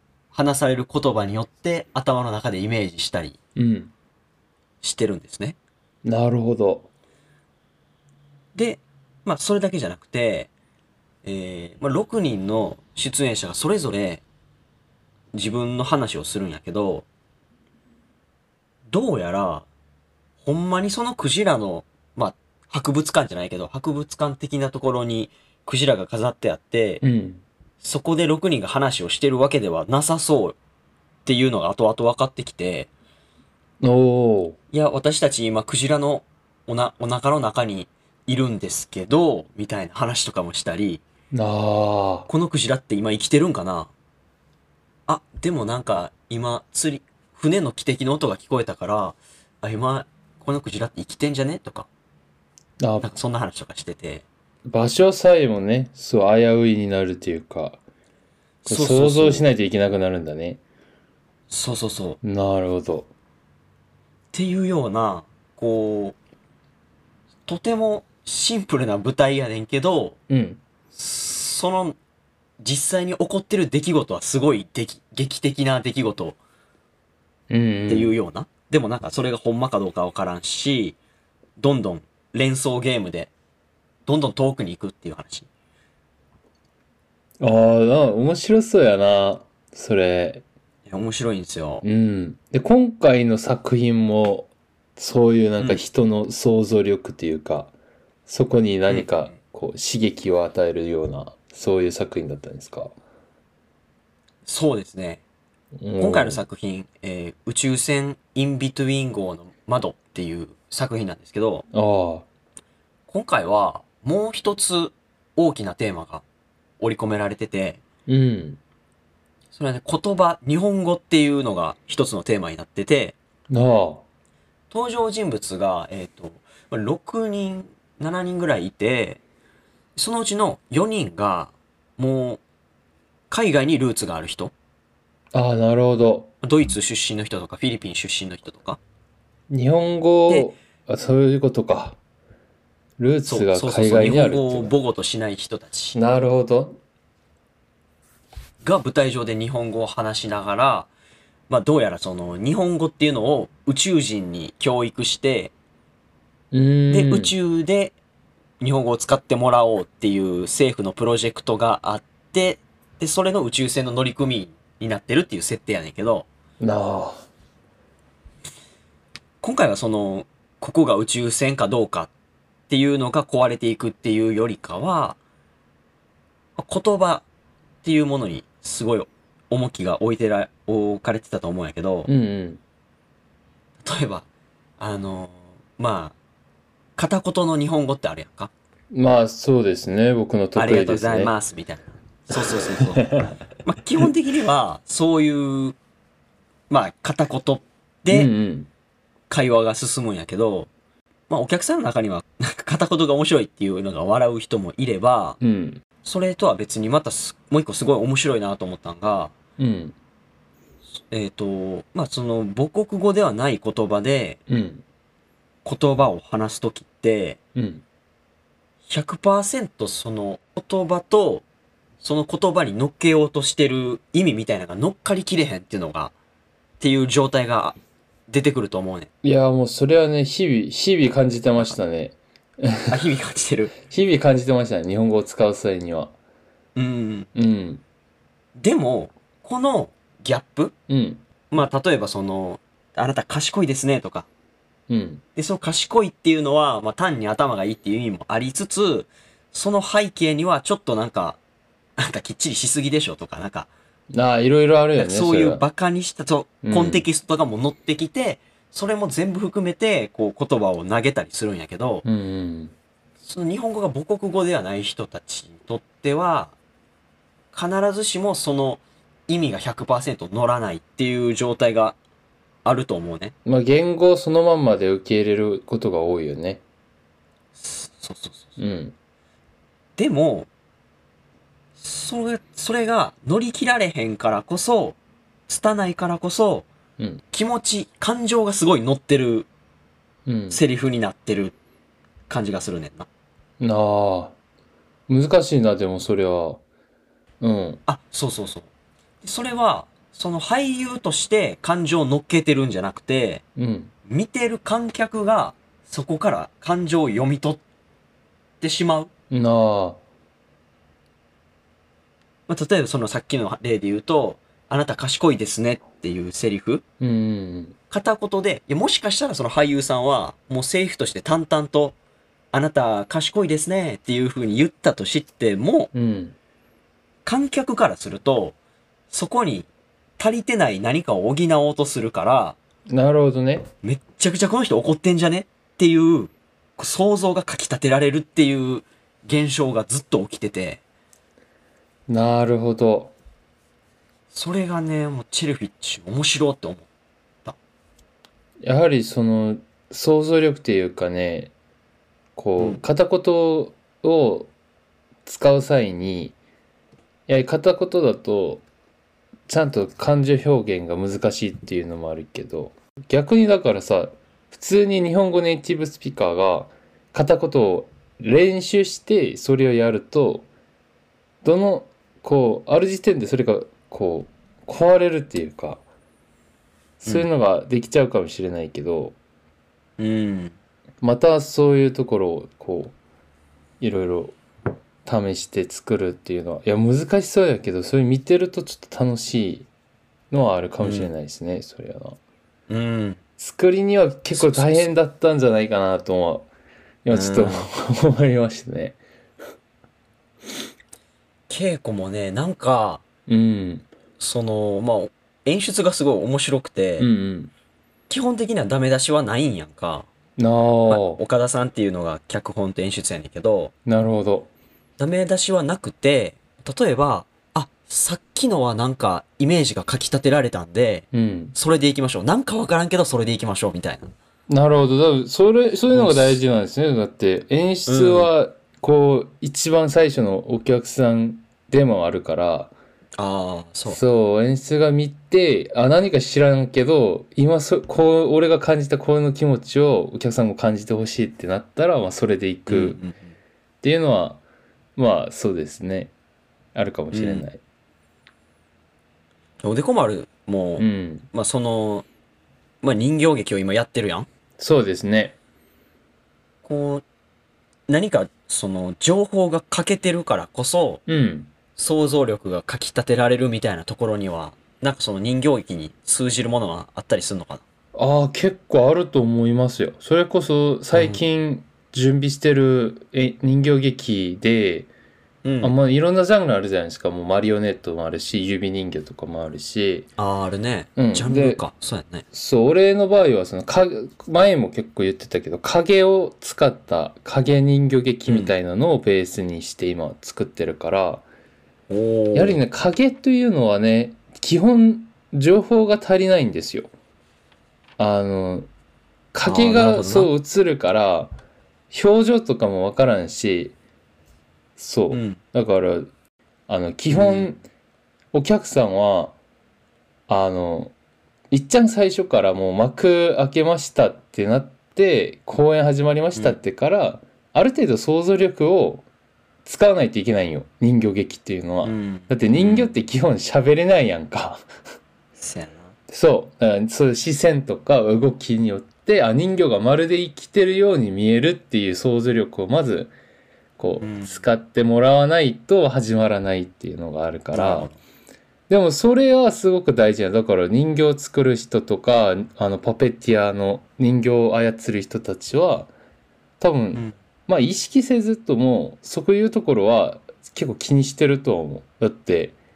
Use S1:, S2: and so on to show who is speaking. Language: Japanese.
S1: 話される言葉によって頭の中でイメージしたり
S2: う。うん。
S1: してるんですね。
S2: なるほど。
S1: で、まあ、それだけじゃなくて、えーまあ、6人の出演者がそれぞれ自分の話をするんやけど、どうやら、ほんまにそのクジラの、まあ、博物館じゃないけど、博物館的なところにクジラが飾ってあって、
S2: うん。
S1: そこで6人が話をしてるわけではなさそうっていうのが後々分かってきて、
S2: おお。
S1: いや、私たち今、クジラのおな、お腹の中にいるんですけど、みたいな話とかもしたり、
S2: ああ。
S1: このクジラって今生きてるんかなあ、でもなんか、今、釣り、船の汽笛の音が聞こえたから、あ、今、このクジラって生きてんじゃねとか、
S2: あ
S1: なんかそんな話とかしてて、
S2: 場所さえもね、そう、危ういになるというか、
S1: そうそうそう
S2: 想像しないといけなくなるんだね。
S1: そうそうそう。っ
S2: なるほど。
S1: ていうような、こう、とてもシンプルな舞台やねんけど、
S2: うん。
S1: その、実際に起こってる出来事はすごいでき劇的な出来事
S2: う
S1: って
S2: ん、。
S1: いううような。でもなんかそれがほんまかどうかわからんし、どんどん連想ゲームで、どんどん遠くに行くっていう話。
S2: ああ、な面白そうやな。それ。
S1: いや面白いんですよ。
S2: うん。で、今回の作品も、そういうなんか人の想像力というか、そこに何かこう刺激を与えるような、そういう作品だったんですか。
S1: そうですね。今
S2: 今
S1: 回の作品、えー宇宙船インビトゥイン号の窓っていう作品なんですけど、
S2: ああ、
S1: 今回はもう一つ大きなテーマが織り込められてて、
S2: うん。
S1: それはね、言葉、日本語っていうのが一つのテーマになってて、
S2: なあ。
S1: 登場人物が、えっ、と、まあ6人、7人ぐらいいて、そのうちの4人が、もう、海外にルーツがある人。
S2: ああ、なるほど。
S1: ドイツ出身の人とか、フィリピン出身の人とか。
S2: 日本語
S1: で
S2: を、あ、そういうことか。ルー
S1: そ
S2: ツ
S1: う、
S2: が
S1: そうそう
S2: 海
S1: そう、日
S2: 外にあ
S1: 本
S2: るっていう
S1: 語を
S2: の
S1: 母語としない人たち
S2: なるほど。
S1: が舞台上で日本語を話しながら、まあどうやらその日本語っていうのを宇宙人に教育して、
S2: うー
S1: で、
S2: ん。
S1: 宇宙で日本語を使ってもらおうっていう政府のプロジェクトがあって、で、それの宇宙船の乗組員になってるっていう設定やねんけど、
S2: なあ。
S1: 今回はその、ここが宇宙船かどうかっていうのが壊れていくっていうよりかは、言葉っていうものにすごい重きが置いてら、置かれてたと思うんやけど、
S2: うんうん。
S1: 例えば、あの、まあ、片言の日本語ってあるやんか。
S2: まあ、そうですね。僕の得
S1: ありが
S2: 意
S1: とうご
S2: です
S1: ざい
S2: ね。
S1: ます、みたいな。そうそうそうそう。 まあ、基本的には、そういう、まあ、片言で、
S2: うんうん。
S1: 会話が進むんやけど、まあお客さんの中には、なんか片言が面白いっていうのが笑う人もいれば、
S2: うん。
S1: それとは別にまたすもう一個すごい面白いなと思ったんが、
S2: うん。
S1: えっ、と、まあその母国語ではない言葉で
S2: うん。
S1: 言葉を話すときって、
S2: うん。
S1: 100%その言葉と、その言葉に乗っけようとしてる意味みたいなのが乗っかりきれへんっていうのが、っていう状態が出てくると思うね
S2: いや、もうそれはね、日々、日々感じてましたね。
S1: ん。あ、日々感じてる。
S2: 日々感じてましたね。日本語を使う際には。
S1: うん。
S2: うん。
S1: でも、このギャップ
S2: うん。
S1: まあ、例えばその、あなた賢いですねとか。
S2: うん。
S1: で、その賢いっていうのは、まあ、単に頭がいいっていう意味もありつつ、その背景にはちょっとなんか、なんかきっちりしすぎでしょとか、なんか、
S2: ああ、いろいろあるよね。
S1: そうい
S2: れ
S1: う
S2: は
S1: 馬鹿にした、そう、
S2: うん
S1: コンテキストとかも乗ってきて、それも全部含めて、こう、言葉を投げたりするんやけど、
S2: うんうん。
S1: その日本語が母国語ではない人たちにとっては、必ずしもその意味が100%乗らないっていう状態があると思うね。
S2: まあ、言語をそのまんまで受け入れることが多いよね。
S1: そうそうそう。
S2: うん。
S1: でも、それ、それが乗り切られへんからこそ、拙いからこそ、
S2: うん。
S1: 気持ち、感情がすごい乗ってる
S2: うん。
S1: セリフになってる感じがするねんな。
S2: なあ。難しいな、でもそれは。うん。
S1: あ、そうそうそう。それは、その俳優として感情を乗っけてるんじゃなくて、
S2: うん。
S1: 見てる観客がそこから感情を読み取ってしまう。
S2: なあ。
S1: まあ、例えばそのさっきの例で言うと、あなた賢いですねっていうセリフ。
S2: うんうん。
S1: 片言で、いやもしかしたらその俳優さんはもうセリフとして淡々と、あなた賢いですねっていう風に言ったとしても、
S2: うん。
S1: 観客からすると、そこに足りてない何かを補おうとするから、
S2: なるほどね。
S1: めっちゃくちゃこの人怒ってんじゃねっていう想像がかき立てられるっていう現象がずっと起きてて、
S2: なるほど。
S1: それがね、もうチェルフィッチュ面白いって思う。
S2: やはりその想像力っていうかねこ
S1: うん
S2: う片言を使う際にや片言だとちゃんと感情表現が難しいっていうのもあるけど逆にだからさ普通に日本語ネイティブスピーカーが片言を練習してそれをやるとどのこうある時点でそれがこう壊れるっていうかそういうのができちゃうかもしれないけど、
S1: うん。
S2: またそういうところをこういろいろ試して作るっていうのはいや難しそうやけどそれ見てるとちょっと楽しいのはあるかもしれないですね、それはな
S1: うん。
S2: 作りには結構大変だったんじゃないかなとは今ちょっと
S1: うん
S2: 思いましたね
S1: 稽古もね、なんか、
S2: うん
S1: その、まあ、演出がすごい面白くて、
S2: うんうん
S1: 基本的にはダメ出しはないんやんか。
S2: なあ、
S1: まあ岡田さんっていうのが脚本と演出やねんけど、
S2: なるほど
S1: ダメ出しはなくて、例えば、あ、さっきのはなんかイメージがかき立てられたんで、
S2: うん
S1: それでいきましょう。なんかわからんけど、それでいきましょう、みたいな。
S2: なるほど多分それそういうのが大事なんですねだって演出はこう一番最初のお客さんでもあるから
S1: ああ、そう。
S2: 演出が見てあ何か知らんけど今そこう俺が感じたこの気持ちをお客さんも感じてほしいってなったら、まあ、それでいく
S1: うん
S2: っ。ていうのは、まあそうですねあるかもしれない。
S1: うんおでこ丸も、
S2: うん、
S1: まあその、まあ人形劇を今やってるやん。
S2: そうですね。
S1: こう、何かその情報が欠けてるからこそ、
S2: うん、
S1: 想像力がかき立てられるみたいなところには、なんかその人形劇に通じるものはあったりするのかな。
S2: ああ結構あると思いますよ。それこそ最近準備してるえ人形劇で、
S1: うん。
S2: あまあいろんなジャンルあるじゃないですかもうマリオネットもあるし指人形とかもあるし。
S1: あーあるね。
S2: うん
S1: ジャンルか。そうやね。
S2: そう、俺の場合はそのか、前も結構言ってたけど、影を使った影人形劇みたいなのをベースにして今作ってるから、
S1: おお。
S2: やはりね、影というのはね、基本情報が足りないんですよ。あの、影
S1: あーなるほど
S2: が
S1: な
S2: そう映るから、表情とかもわからんし、そう
S1: う。ん。
S2: だからあの基
S1: う
S2: 本、お客さんはあのいっちゃん最初からもう幕開けましたってなって公演始まりましたってから、ある程度想像力を使わないといけないんよ人形劇っていうのは、
S1: うん。
S2: だって人形って基本喋れないやんか
S1: そうやな。
S2: そうだからそういう視線とか動きによってあ人形がまるで生きてるように見えるっていう想像力をまずこ
S1: うん
S2: う使ってもらわないと始まらないっていうのがあるから、
S1: なるほ
S2: でもそれはすごく大事なだから人形を作る人とかあのパペティアの人形を操る人たちは多分、
S1: うん
S2: まあ意識せずともそういうところは結構気にしてると思うだって